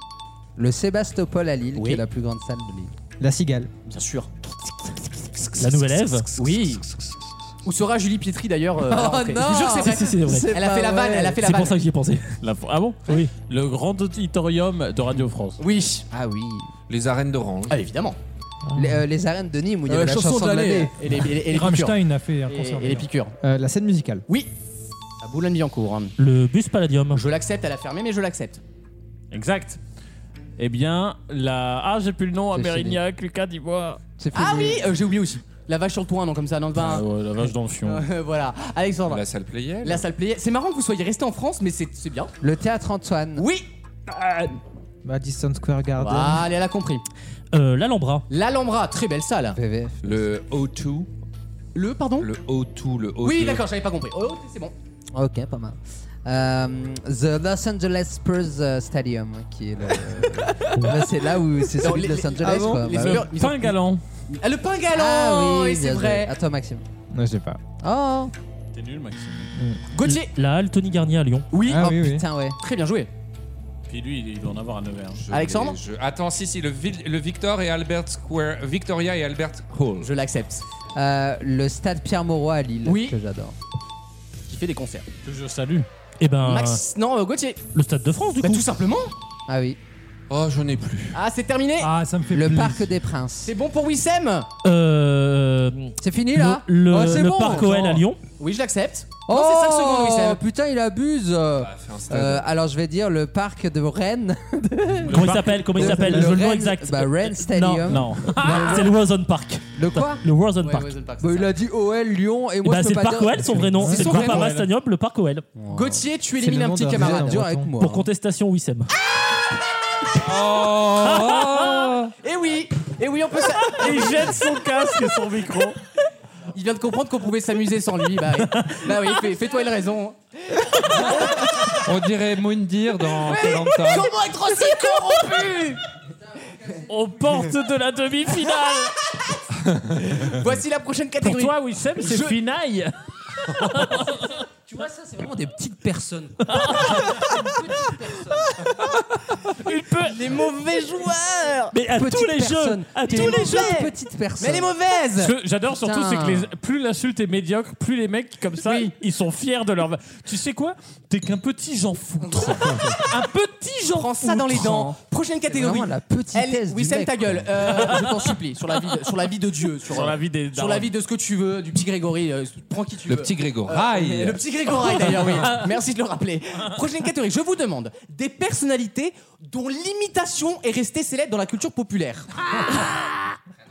Le Sébastopol à Lille, Oui. qui est la plus grande salle de Lille. La Cigale. bien sûr. La nouvelle Ève. Oui. Où sera Julie Pietri d'ailleurs euh, à la rentrée. Je vous jure que c'est vrai. Si, si, c'est vrai. C'est Elle a pas fait la vanne, vrai. elle a fait la C'est vanne. pour ça que j'y ai pensé. La- Ah bon Oui. Le grand auditorium de Radio France. Oui. Ah oui. Les arènes d'Orange. Ah, évidemment. Les, euh, les arènes de Nîmes où il y Euh, avait la chanson de l'année. Et les, et les- et les piqûres. Rammstein a fait un Et, concert. et les piqûres. Euh, la scène musicale. Oui. À Boulogne-Billancourt. hein. Le bus Palladium. Je l'accepte, elle a fermé, mais je l'accepte. Exact. Eh bien, la. Ah, j'ai plus le nom à C'est chez Mérignac, Lucas, dis-moi. C'est Ah fini. oui, euh, j'ai oublié aussi. La vache sur le toit, non, comme ça, dans le Ah bain. ouais, la vache dans le fion. Euh, voilà. Alexandre, La salle Playel. la salle playée. C'est marrant que vous soyez resté en France, mais c'est c'est bien. Le théâtre Antoine. Oui Madison Square Garden. Voilà, elle a compris. Euh, L'Alhambra. Ah, L'Alhambra, très belle salle. VVF. Le O2. Le, pardon Le O2. Le O2. Oui, d'accord, j'avais pas compris. Oh, c'est bon. Ok, pas mal. Euh, the Los Angeles Spurs euh, Stadium, qui est le. Bah, c'est là où c'est Non, celui les- de Los les- Angeles, avant, quoi. les Bah oui. Spurs- Le ils ont- pain galant. Ah, le pain galant Ah oui, et c'est bien joué. vrai. À toi, Maxime. Non, je l'ai pas. Oh, T'es nul, Maxime. Gauthier La halle Tony Garnier à Lyon. Oui, Ah oh oui, oui. putain, ouais. très bien joué. Puis lui, il doit en avoir à Nevers. Je Alexandre l'ai- je- Attends, si, si. Le, Vil- le Victor et Albert Square. Victoria et Albert Hall. Je l'accepte. Euh, le stade Pierre Mauroy à Lille, Oui. que j'adore. Qui fait des concerts. Que je salue. Et Ah. ben, Max, non, euh, Gauthier. le Stade de France, du Bah, coup. tout simplement. Ah oui. Oh, j'en ai plus. Ah, c'est terminé. Ah, ça me fait Le plaisir. Parc des Princes. C'est bon pour Wissem Euh, C'est fini le là Ah, le, Oh, c'est le bon, Parc genre. OL à Lyon. Oui, je l'accepte. Non, Oh. c'est 5 secondes, Wissem. putain, il abuse. Ah, fais un stade. Euh, alors je vais dire le parc de Rennes. Comment il s'appelle Comment il le- s'appelle le Je le nom Rennes- exact. bah, Rennes Stadium. Non, non. c'est le Warzone Park. Le quoi Le Warzone Park. Ouais, Wissem Park, c'est Bah, ça. Il a dit OL Lyon et moi bah, je c'est peux le pas Parc dire- OL, son vrai nom. C'est C'est le son Grand vrai Parma nom. Stadium, le Parc OL. Gauthier, tu C'est élimines le un nom petit d'un Vous êtes camarade. dur avec moi. Pour contestation, Wissem. Eh oui, eh oui, on peut. s'a- Il jette son casque et son micro. Il vient de comprendre qu'on pouvait s'amuser sans lui. Bah, oui. bah oui, fais- fais-toi une raison. On dirait Moundir dans Comment Colanta. être aussi corrompu On porte de la demi-finale. Voici la prochaine Pour catégorie. toi, Wissem, c'est Je- finaille. Tu vois ça, c'est vraiment des petites personnes. Il peut. les mauvais joueurs Mais à Petites tous les personnes. jeux, à Des tous les mauvaises jeux. petites personnes. Mais elle est mauvaise Ce que j'adore surtout, c'est que les- plus l'insulte est médiocre, plus les mecs comme ça, ils sont fiers de leur. Tu sais quoi T'es qu'un petit Jean foutre. un petit Jean Prends ça dans les dents. Prochaine catégorie. Vraiment la petitesse Elle, du Wissem, mec, hein. ta quoi. gueule. Euh, je t'en supplie, sur la vie de, sur la vie de Dieu, sur, Sur la vie des. sur la vie de ce que tu veux, du petit Grégory. euh, prends qui tu Le veux. petit Grégory. Euh, Le petit Grégory d'ailleurs, oui. Merci de le rappeler. Prochaine catégorie, je vous demande des personnalités dont l'imitation est restée célèbre dans la culture populaire. Ah